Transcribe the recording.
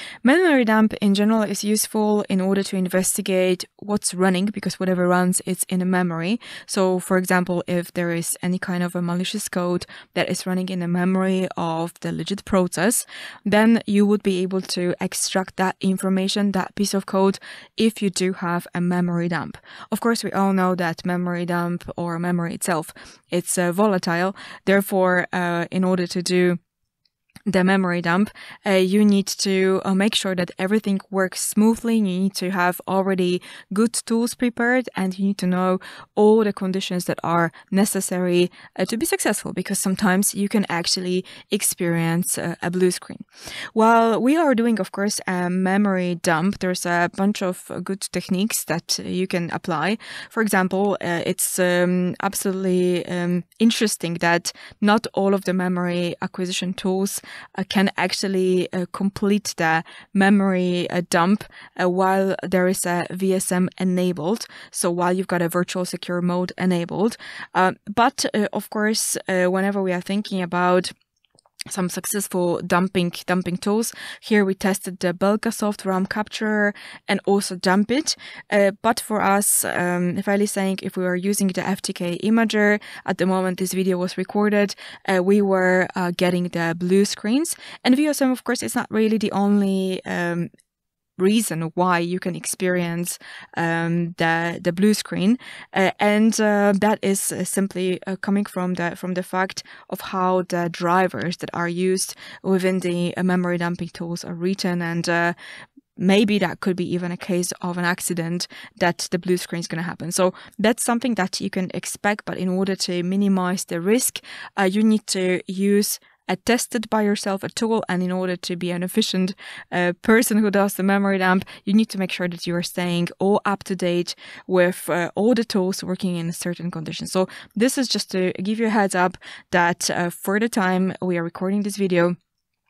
Memory dump in general is useful in order to investigate what's running because whatever runs is in memory. So for example, if there is any kind of a malicious code that is running in the memory of the legit process, then you would be able to extract that information, that piece of code, if you do have a memory dump. Of course, we all know that memory dump or memory itself, it's uh, volatile. Therefore, uh, in order to do the memory dump, uh, you need to uh, make sure that everything works smoothly. You need to have already good tools prepared and you need to know all the conditions that are necessary uh, to be successful because sometimes you can actually experience uh, a blue screen. While we are doing, of course, a memory dump, there's a bunch of good techniques that you can apply. For example, uh, it's um, absolutely um, interesting that not all of the memory acquisition tools uh, Uh, can actually uh, complete the memory uh, dump uh, while there is a VSM enabled. So while you've got a virtual secure mode enabled. Uh, but of course, whenever we are thinking about some successful dumping dumping tools. Here we tested the Belkasoft RAM capture and also Dumpit. Uh, but for us, um, fairly saying, if we were using the FTK imager at the moment this video was recorded, uh, we were uh, getting the blue screens. And VSM, of course, is not really the only um, reason why you can experience um, the the blue screen, uh, and uh, that is uh, simply uh, coming from the from the fact of how the drivers that are used within the uh, memory dumping tools are written and. Uh, maybe that could be even a case of an accident that the blue screen is going to happen. So that's something that you can expect, but in order to minimize the risk, you need to use a tested by yourself a tool and in order to be an efficient uh, person who does the memory dump you need to make sure that you are staying all up to date with uh, all the tools working in certain condition so this is just to give you a heads up that uh, for the time we are recording this video